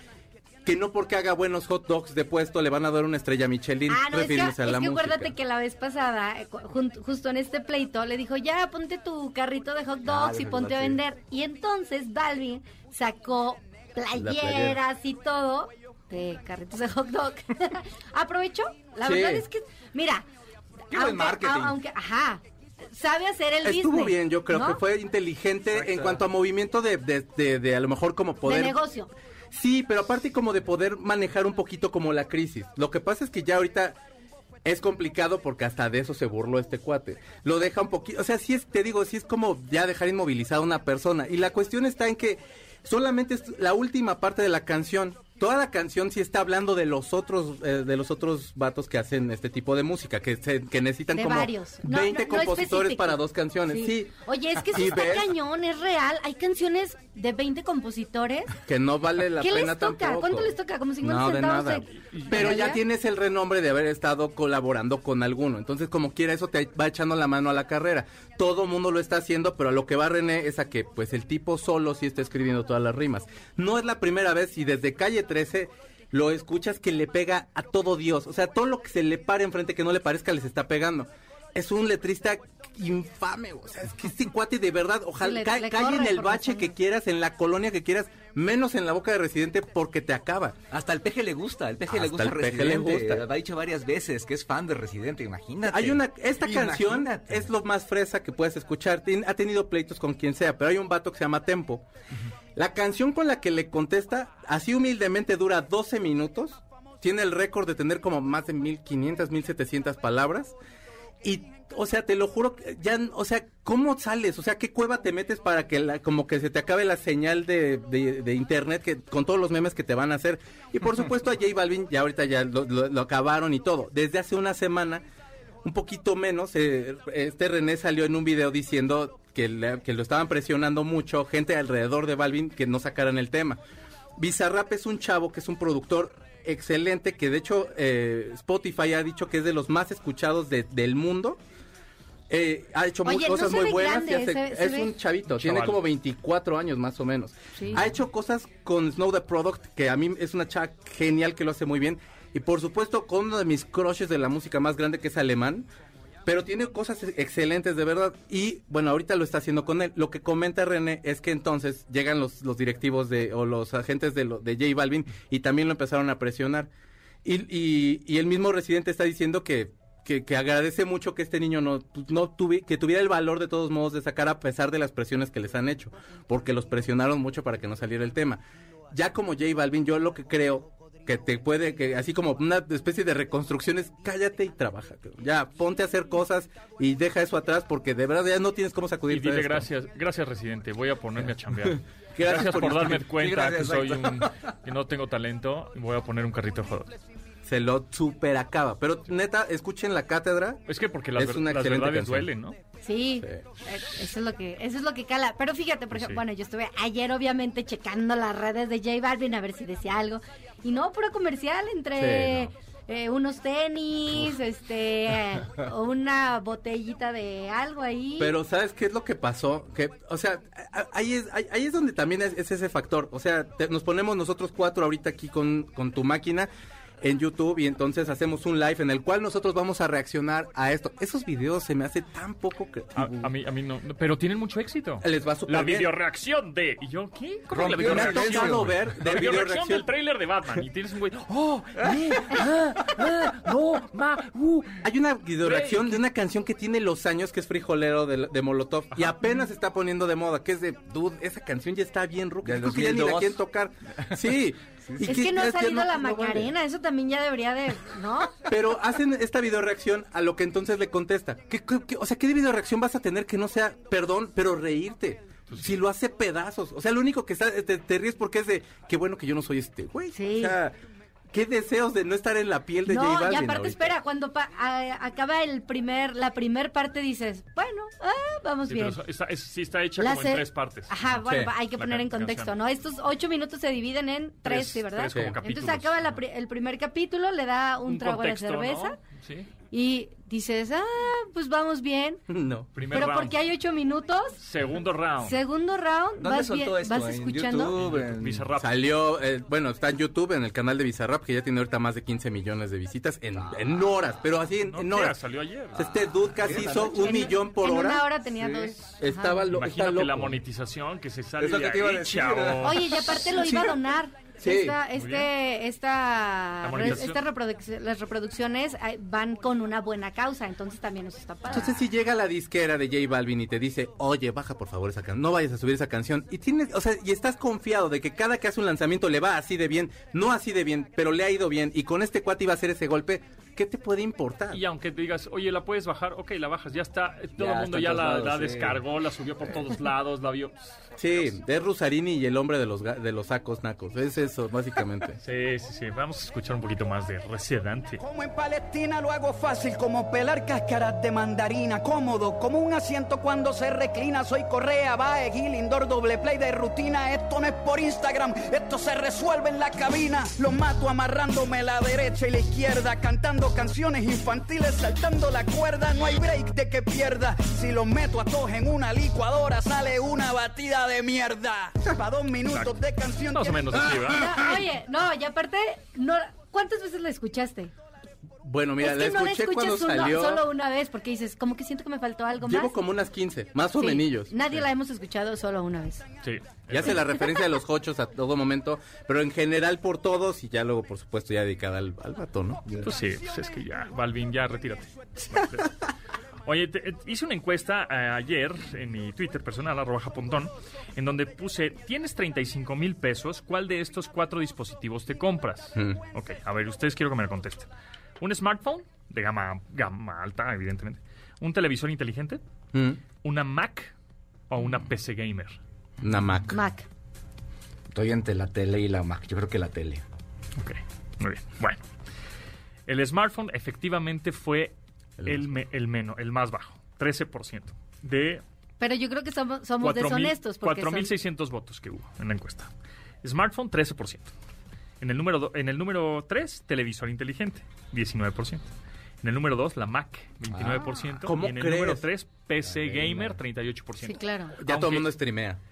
que no porque haga buenos hot dogs de puesto le van a dar una estrella a Michelin. Ah, no, es que, refiriéndose a es la que música. acuérdate que la vez pasada, eh, cu- jun- justo en este pleito, le dijo, ya, ponte tu carrito de hot Ah, dogs de y hot ponte a dogs, sí. vender. Y entonces Balvin sacó playeras playera. y todo de carritos de hot dog. Aprovechó. La Sí. verdad es que, mira, Qué buen marketing. a- aunque- ajá, sabe hacer el business. Estuvo bien, yo creo ¿no? que fue inteligente en Exacto. cuanto a movimiento de, de, de- de a lo mejor como de poder... negocio. Sí, pero aparte como de poder manejar un poquito como la crisis. Lo que pasa es que ya ahorita es complicado porque hasta de eso se burló este cuate. Lo deja un poquito, o sea, sí es, te digo, sí es como ya dejar inmovilizada a una persona. Y la cuestión está en que solamente es la última parte de la canción. Toda la canción sí está hablando de los otros, eh, de los otros vatos que hacen este tipo de música, que, se- que necesitan De como varios. No, 20 no, no compositores específico. para dos canciones. Sí. Oye, es que eso Y está ves cañón, es real. Hay canciones de 20 compositores. Que no vale la ¿Qué pena les toca? tampoco. ¿Cuánto les toca? ¿Como 50 No, de centavos nada. de- Pero de ya allá? tienes el renombre de haber estado colaborando con alguno. Entonces, como quiera, eso te va echando la mano a la carrera. Todo mundo lo está haciendo, pero a lo que va René es a que, pues, el tipo solo sí está escribiendo todas las rimas. No es la primera vez y desde Calle 13 lo escuchas que le pega a todo Dios. O sea, todo lo que se le pare enfrente que no le parezca les está pegando. Es un letrista infame, o sea, es que este cuate de verdad, ojalá Le- ca- le calle en corre el por bache los que años. quieras, en la colonia que quieras, menos en la boca de residente porque te acaba. Hasta el peje le gusta, el peje Hasta le gusta el peje Residente. le gusta. Lo ha dicho varias veces que es fan de Residente, imagínate. Hay una, esta canción Imagínate. es lo más fresa que puedes escuchar. Tien- ha tenido pleitos con quien sea, pero hay un vato que se llama Tempo. La canción con la que le contesta, así humildemente dura 12 minutos. Tiene el récord de tener como más de 1500, 1700 palabras. Y, o sea, te lo juro, que ya, o sea, ¿cómo sales? O sea, ¿qué cueva te metes para que la, como que se te acabe la señal de, de- de internet que, con todos los memes que te van a hacer? Y por supuesto a J Balvin ya ahorita ya lo, lo- lo acabaron y todo. Desde hace una semana, un poquito menos, eh, este René salió en un video diciendo que, le- que lo estaban presionando mucho, gente alrededor de Balvin que no sacaran el tema. Bizarrap es un chavo que es un productor excelente, que de hecho eh, Spotify ha dicho que es de los más escuchados de- del mundo. Eh, ha hecho mu- Oye, no cosas se muy ve buenas. y grande, hace- se- se es ve- un chavito, Un tiene chaval. como 24 años más o menos. Sí. Ha hecho cosas con Snow the Product, que a mí es una chava genial que lo hace muy bien. Y por supuesto con uno de mis crushes de la música más grande, que es alemán. Pero tiene cosas excelentes de verdad. Y bueno, ahorita lo está haciendo con él. Lo que comenta René es que entonces llegan los, los directivos de, o los agentes de, lo- de J Balvin y también lo empezaron a presionar. Y, y- y el mismo residente está diciendo que, que, que agradece mucho que este niño no, no tuvi- que tuviera el valor de todos modos de sacar a pesar de las presiones que les han hecho. Porque los presionaron mucho para que no saliera el tema. Ya como J Balvin, yo lo que creo que te puede, que así como una especie de reconstrucción es cállate y trabaja. cabrón. Ya, ponte a hacer cosas y deja eso atrás porque de verdad ya no tienes cómo Y sacudirte. de dile esto. gracias, gracias residente, voy a ponerme a chambear. Gracias por darme cuenta Sí, que gracias, soy un que no tengo talento y voy a poner un carrito de juego. Se lo super acaba. Pero neta, escuchen la cátedra. Es que porque las, Es ver- una las excelente verdades canción. duelen, ¿no? Sí, Sí. eh, eso es lo que eso es lo que cala. Pero fíjate, por Pues ejemplo, sí. bueno, yo estuve ayer obviamente checando las redes de J Balvin a ver si decía algo y no puro comercial entre Sí, eh, unos tenis, este, o una botellita de algo ahí. Pero ¿sabes qué es lo que pasó? Que, o sea, a- a- ahí es, ahí, ahí es donde también es, es ese factor. O sea, te- nos ponemos nosotros cuatro ahorita aquí con, con tu máquina en YouTube y entonces hacemos un live en el cual nosotros vamos a reaccionar a esto. Esos videos se me hace tan poco A, creativo. a mí, a mí no, no, Pero tienen mucho éxito. Les va súper La bien. videoreacción de. ¿Y yo qué? ¿Cómo que la Rompió me ha el silencio, videoreacción? tocado güey. ver de La videoreacción videoreacción del tráiler de Batman. Y tienes un güey. ¡Oh! ah, uh". Hay una videoreacción de una canción que tiene los años que es frijolero de, de Molotov y apenas está poniendo de moda, que es de, dude, esa canción ya está bien ruca. Del Creo que ya ni la 2002. quieren tocar. Sí. Y es que no ya- ha ya salido la no vale. Macarena, eso también ya debería de, ¿no? Pero hacen esta videoreacción a lo que entonces le contesta. ¿Qué, qué- qué- o sea, ¿qué videoreacción vas a tener que no sea, perdón, pero reírte? Si lo hace pedazos. O sea, lo único que está- te, te ríes porque es de, qué bueno que yo no soy este güey. Sí. O sea, qué deseos de no estar en la piel de no, J y Balvin aparte ahorita. espera, cuando pa- a- acaba el primer la primer parte dices, bueno, ah, vamos Sí, bien. pero eso- está, es- sí está hecha La como se- en tres partes. Ajá, bueno, Sí. hay que La poner en can- contexto, canción. ¿no? Estos ocho minutos se dividen en tres, Tres- sí, ¿verdad? tres como Entonces capítulos. acaba la pri- el primer capítulo, le da un, trago contexto, a la cerveza ¿no? Sí. y dices, ah, pues vamos bien. No. Primer Pero round. porque hay ocho minutos, Segundo round. segundo round, ¿Dónde vas, soltó bien- esto? vas ¿En escuchando. YouTube? en- Bizarrap. Salió, eh, bueno, está en YouTube, en el canal de Bizarrap, que ya tiene ahorita más de 15 millones de visitas en, en horas, pero así en, Ah. No, en ¿qué? horas. Salió ayer. O sea, este dude casi hizo un En- millón por en hora. una hora tenía Sí. dos. Ajá. Estaba lo, está Imagínate loco. la monetización que se sale Es lo de que te iba a ahí, decir, chavo. ¿verdad? Oye, y aparte lo iba a donar. Sí. Esta, Muy este, La esta, monetización. esta reproduc- las reproducciones ay, van con una buena causa, entonces también nos está padre. Entonces si llega la disquera de J Balvin y te dice, oye, baja por favor esa canción, no vayas a subir esa canción, y tienes, o sea, y estás confiado de que cada que hace un lanzamiento le va así de bien, no así de bien, pero le ha ido bien, y con este cuate iba a hacer ese golpe, ¿qué te puede importar? Y aunque te digas, oye, la puedes bajar, ok, la bajas, ya está. eh, Todo Ya el mundo está en ya todos la, lados, la sí. descargó, la subió por todos lados, la vio. Sí, es Rusarini y el hombre de los, ga- de los sacos nacos, es eso, básicamente. Sí, sí, sí. Vamos a escuchar un poquito más de Residente. Como en Palestina lo hago fácil, como pelar cáscaras de mandarina, cómodo, como un asiento cuando se reclina. Soy Correa, Bae, Gilindor, doble play de rutina. Esto no es por Instagram, esto se resuelve en la cabina. Lo mato amarrándome la derecha y la izquierda, cantando canciones infantiles, saltando la cuerda. No hay break de que pierda. Si los meto a todos en una licuadora, sale una batida de mierda. Para dos minutos de canción. Más o tiene- menos así, ¿verdad? No, oye, no, y aparte, no, ¿cuántas veces la escuchaste? Bueno, mira, es que la no la escuché escuchas cuando una- salió, solo una vez, porque dices, como que siento que me faltó algo llevo más. como unas 15, más o Sí, menos. Nadie la hemos escuchado solo una vez. Sí. Ya hace la referencia de los hochos a todo momento, pero en general por todos y ya luego, por supuesto, ya dedicada al, al vato, ¿no? Pues sí, pues es que ya, Balvin, ya retírate. Oye, te- eh, hice una encuesta eh, ayer en mi Twitter personal, arroba japontón, en donde puse, tienes 35 mil pesos, ¿cuál de estos cuatro dispositivos te compras? Mm. Ok, a ver, ustedes quiero que me lo contesten. ¿Un smartphone? De gama, gama alta, evidentemente. ¿Un televisor inteligente? Mm. ¿Una Mac o una PC gamer? Una Mac. Mac. Estoy entre la tele y la Mac. Yo creo que la tele. Ok, muy bien. Bueno, el smartphone efectivamente fue El el, me- el menos, el más bajo, 13%. De Pero yo creo que somos, somos cuatro mil- deshonestos. porque son- 4.600 votos que hubo en la encuesta. Smartphone, 13%. En el número, do- en el número 3, televisor inteligente, 19%. En el número 2, la Mac, 29%. Ah, ¿cómo y en el crees? número 3, PC Gamer, 38%. Sí, claro. Ya todo el Aunque- mundo streamea.